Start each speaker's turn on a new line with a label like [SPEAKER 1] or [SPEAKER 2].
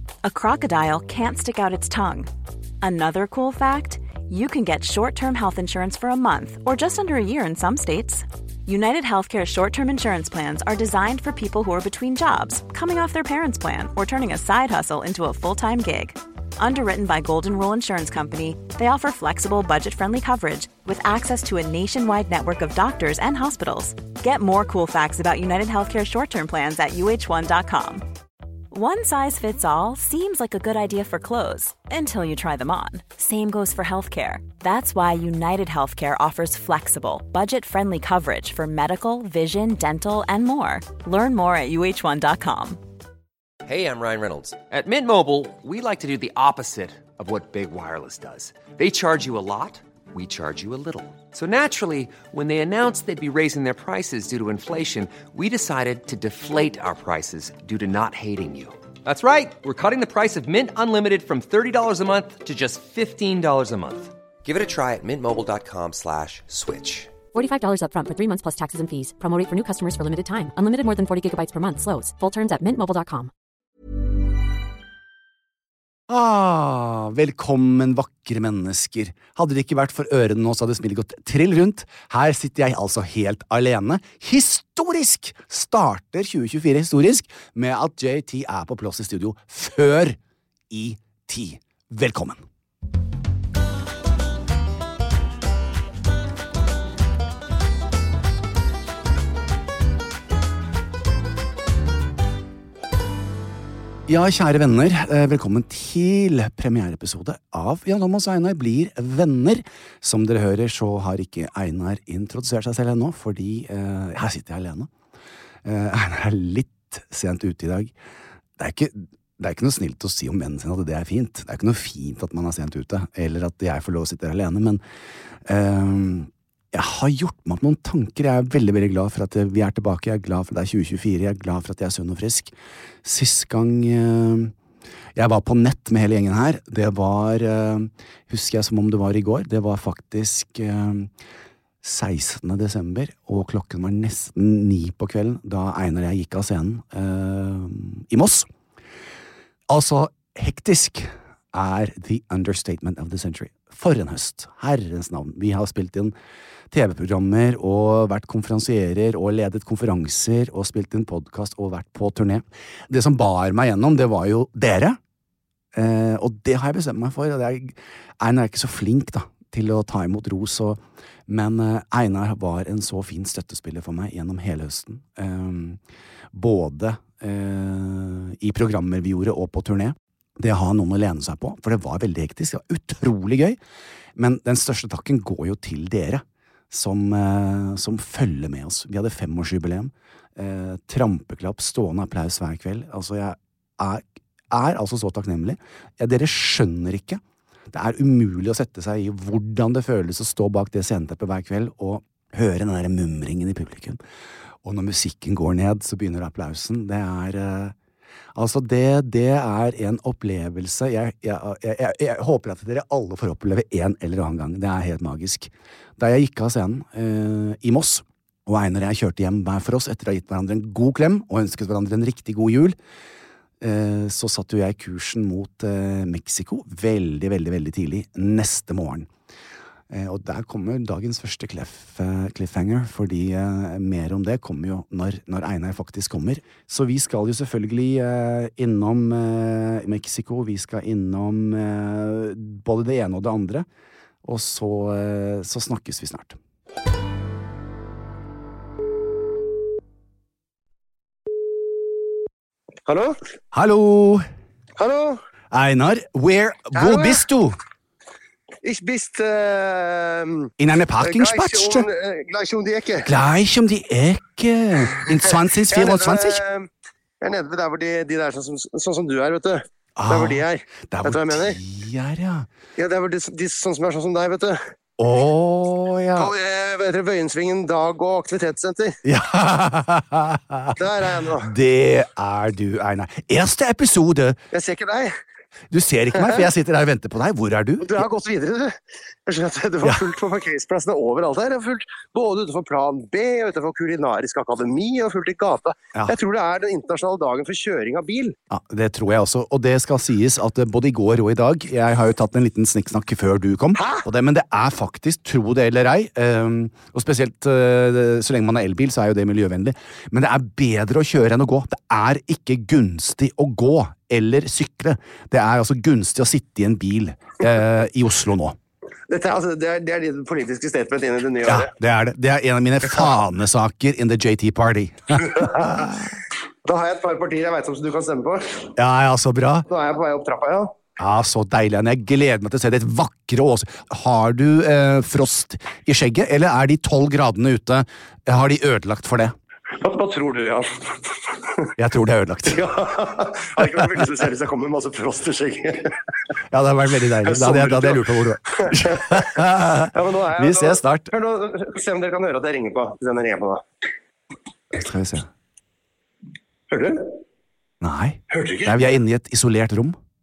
[SPEAKER 1] a crocodile can't stick out its tongue. Another cool fact you can get short term health insurance for a month or just under a year in some states. United Healthcare short term insurance plans are designed for people who are between jobs, coming off their parents' plan, or turning a side hustle into a full time gig. Underwritten by Golden Rule Insurance Company, they offer flexible, budget friendly coverage with access to a nationwide network of doctors and hospitals. Get more cool facts about United Healthcare short term plans at uh1.com. One size fits all seems like a good idea for clothes until you try them on. Same goes for healthcare. That's why United Healthcare offers flexible, budget friendly coverage for medical, vision, dental, and more. Learn more at uh1.com.
[SPEAKER 2] Hey, I'm Ryan Reynolds. At Mint Mobile, we like to do the opposite of what Big Wireless does. They charge you a lot, we charge you a little. So naturally, when they announced they'd be raising their prices due to inflation, we decided to deflate our prices due to not hating you. That's right. We're cutting the price of Mint Unlimited from $30 a month to just $15 a month. Give it a try at mintmobile.com slash switch.
[SPEAKER 3] $45 upfront for three months plus taxes and fees. Promo rate for new customers for limited time. Unlimited more than 40 gigabytes per month. Slows. Full terms at mintmobile.com.
[SPEAKER 4] Ah, velkommen, vakre mennesker. Hadde det ikke vært for ørene nå, så hadde smilet gått trill rundt. Her sitter jeg altså helt alene. Historisk! Starter 2024 historisk med at JT er på plass i studio før i ti. Velkommen. Ja, kjære venner, eh, velkommen til premiereepisode av Jan Thomas og Einar blir venner. Som dere hører, så har ikke Einar introdusert seg selv ennå, fordi eh, her sitter jeg alene. Eh, Einar er litt sent ute i dag. Det er ikke, det er ikke noe snilt å si om vennen sin at det er fint. Det er ikke noe fint at man er sent ute, eller at jeg får lov å sitte her alene, men eh, jeg har gjort meg opp noen tanker. Jeg er veldig veldig glad for at vi er tilbake. Jeg er glad for at det er 2024. Jeg er glad for at jeg er sunn og frisk. Sist gang eh, jeg var på nett med hele gjengen her, det var eh, Husker jeg som om det var i går. Det var faktisk eh, 16. desember, og klokken var nesten ni på kvelden da Einar og jeg gikk av scenen eh, i Moss. Altså, hektisk er the understatement of the century. For en høst! Herrens navn. Vi har spilt inn TV-programmer og vært konferansierer og ledet konferanser og spilt inn podkast og vært på turné. Det som bar meg gjennom, det var jo dere. Eh, og det har jeg bestemt meg for. Og det er, Einar er ikke så flink da, til å ta imot ros, og, men eh, Einar var en så fin støttespiller for meg gjennom hele høsten. Eh, både eh, i programmer vi gjorde, og på turné. Det å ha noen å lene seg på, for det var veldig hektisk. Det var utrolig gøy. Men den største takken går jo til dere, som, eh, som følger med oss. Vi hadde femårsjubileum. Eh, trampeklapp, stående applaus hver kveld. Altså, jeg er, er altså så takknemlig. Ja, dere skjønner ikke. Det er umulig å sette seg i hvordan det føles å stå bak det sceneteppet hver kveld og høre den der mumringen i publikum. Og når musikken går ned, så begynner applausen. Det er eh, Altså, det, det er en opplevelse jeg, jeg, jeg, jeg, jeg håper at dere alle får oppleve en eller annen gang. Det er helt magisk. Da jeg gikk av scenen eh, i Moss, og Einar og jeg kjørte hjem hver for oss etter å ha gitt hverandre en god klem og ønsket hverandre en riktig god jul, eh, så satte jo jeg kursen mot eh, Mexico veldig, veldig, veldig tidlig neste morgen. Eh, og der kommer dagens første cliff, eh, cliffhanger, fordi eh, mer om det kommer jo når, når Einar faktisk kommer. Så vi skal jo selvfølgelig eh, innom eh, Mexico, vi skal innom eh, både det ene og det andre. Og så, eh, så snakkes vi snart.
[SPEAKER 5] Hallo?
[SPEAKER 4] Hallo!
[SPEAKER 5] Hallo?
[SPEAKER 4] Einar, where,
[SPEAKER 5] Hallo.
[SPEAKER 4] hvor bist du?
[SPEAKER 5] Ich bist ähm,
[SPEAKER 4] In eine
[SPEAKER 5] äh, gleich, um,
[SPEAKER 4] Parkingspatsche?
[SPEAKER 5] äh, gleich um die Ecke.
[SPEAKER 4] Gleich um die Ecke! In 2024?
[SPEAKER 5] Jeg er nede, jeg er nede ved der hvor de, de der sånn, som- sånn som du er, vet du.
[SPEAKER 4] Ah,
[SPEAKER 5] Der hvor de er.
[SPEAKER 4] der
[SPEAKER 5] vet du
[SPEAKER 4] hvor
[SPEAKER 5] hva jeg
[SPEAKER 4] de er, ja.
[SPEAKER 5] Ja, der hvor de, de sånn som er sånn som deg, vet du.
[SPEAKER 4] Å, ja.
[SPEAKER 5] Og, eh, hva heter det, Vøyensvingen dag- og aktivitetssenter.
[SPEAKER 4] Ja.
[SPEAKER 5] Der er jeg nå.
[SPEAKER 4] Det er du, Einar. Erste episode.
[SPEAKER 5] Jeg ser ikke deg.
[SPEAKER 4] Du ser ikke meg, for jeg sitter her og venter på deg. Hvor er du?
[SPEAKER 5] Du har gått videre, du. Jeg skjønner at Det var fullt på parkeringsplassene overalt her. Det var fullt både utenfor Plan B og utenfor Kulinarisk akademi og fullt i gata.
[SPEAKER 4] Ja.
[SPEAKER 5] Jeg tror det er den internasjonale dagen for kjøring av bil.
[SPEAKER 4] Ja, Det tror jeg også, og det skal sies at eh, både i går og i dag Jeg har jo tatt en liten snikksnakk før du kom, og det, men det er faktisk, tro det eller ei ehm, Og spesielt eh, så lenge man er elbil, så er jo det miljøvennlig. Men det er bedre å kjøre enn å gå. Det er ikke gunstig å gå eller sykle. Det er altså gunstig å sitte i en bil eh, i Oslo nå.
[SPEAKER 5] Dette, er altså, det, er, det er ditt politiske statement inn i det nye
[SPEAKER 4] Ja,
[SPEAKER 5] året.
[SPEAKER 4] Det er det. Det er en av mine fanesaker in the JT Party.
[SPEAKER 5] Da har jeg et par partier jeg veit om som du kan stemme på.
[SPEAKER 4] Ja, ja, så altså bra.
[SPEAKER 5] Nå er jeg på vei opp trappa, ja.
[SPEAKER 4] Ja, Så deilig. Anne. Jeg gleder meg til å se ditt vakre Ås. Har du eh, frost i skjegget, eller er de tolv gradene ute eh, Har de ødelagt for det?
[SPEAKER 5] Hva, hva tror du, Jan?
[SPEAKER 4] Jeg tror de har ødelagt.
[SPEAKER 5] ja. Hadde ikke vært veldig spesielt hvis jeg kom med masse frost i skjegget.
[SPEAKER 4] Ja, det har vært veldig deilig. Da hadde jeg, da hadde jeg lurt på hvor du
[SPEAKER 5] Ja, men nå er
[SPEAKER 4] var.
[SPEAKER 5] jeg-
[SPEAKER 4] Vi ses snart.
[SPEAKER 5] Hør nå, se om dere kan høre at jeg ringer på. Hvis jeg ringer på da.
[SPEAKER 4] Skal vi se.
[SPEAKER 5] Hører du?
[SPEAKER 4] Nei.
[SPEAKER 5] Hører du ikke?
[SPEAKER 4] Nei, vi er inne i et isolert rom.